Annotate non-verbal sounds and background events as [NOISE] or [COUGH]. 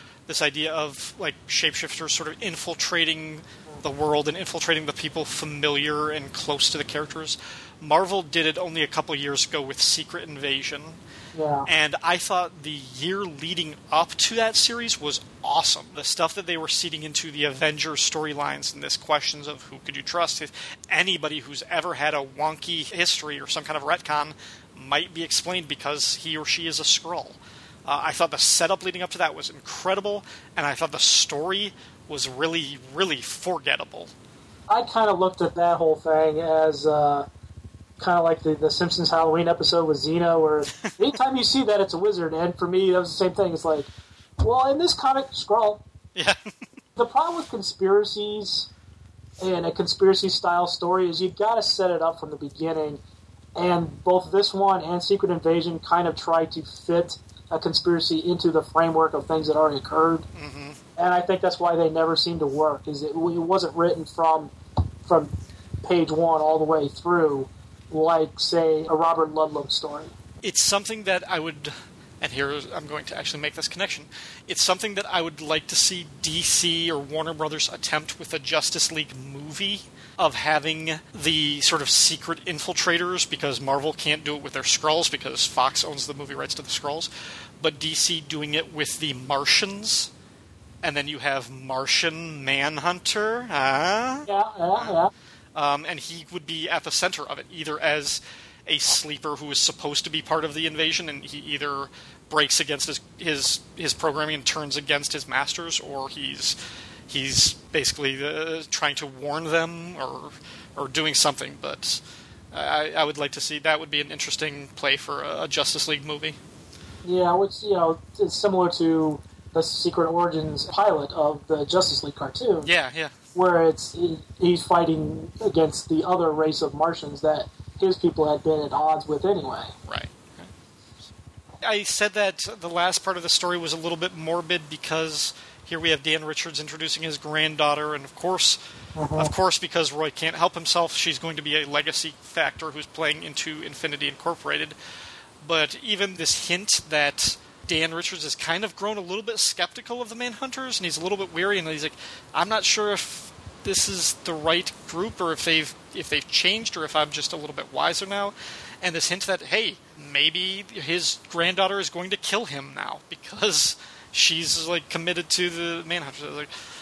This idea of like shapeshifters sort of infiltrating the world and infiltrating the people familiar and close to the characters. Marvel did it only a couple years ago with Secret Invasion. Yeah. And I thought the year leading up to that series was awesome. The stuff that they were seeding into the Avengers storylines and this questions of who could you trust if anybody who's ever had a wonky history or some kind of retcon might be explained because he or she is a Skrull. Uh, I thought the setup leading up to that was incredible, and I thought the story was really, really forgettable. I kind of looked at that whole thing as uh, kind of like the, the Simpsons Halloween episode with Xena, where [LAUGHS] anytime you see that, it's a wizard. And for me, that was the same thing. It's like, well, in this comic, Skrull. Yeah. [LAUGHS] the problem with conspiracies and a conspiracy style story is you've got to set it up from the beginning. And both this one and Secret Invasion kind of try to fit a conspiracy into the framework of things that already occurred. Mm-hmm. And I think that's why they never seem to work. Is it, it wasn't written from from page one all the way through, like say a Robert Ludlum story. It's something that I would, and here I'm going to actually make this connection. It's something that I would like to see DC or Warner Brothers attempt with a Justice League movie of having the sort of secret infiltrators because Marvel can't do it with their Skrulls because Fox owns the movie rights to the Skrulls, but DC doing it with the Martians. And then you have Martian Manhunter. Huh? Yeah, yeah, yeah. Um, and he would be at the center of it, either as a sleeper who is supposed to be part of the invasion, and he either breaks against his his, his programming and turns against his masters, or he's he's basically uh, trying to warn them or or doing something. But I, I would like to see that would be an interesting play for a, a Justice League movie. Yeah, which you know is similar to the Secret Origins pilot of the Justice League cartoon. Yeah, yeah. Where it's he, he's fighting against the other race of Martians that his people had been at odds with anyway. Right. I said that the last part of the story was a little bit morbid because here we have Dan Richards introducing his granddaughter, and of course, Uh-huh. of course, because Roy can't help himself, she's going to be a legacy factor who's playing into Infinity Incorporated. But even this hint that Dan Richards has kind of grown a little bit skeptical of the Manhunters, and he's a little bit weary, and he's like, I'm not sure if this is the right group or if they've if they've changed or if I'm just a little bit wiser now. And this hint that hey, maybe his granddaughter is going to kill him now because she's like committed to the Manhunter. Like,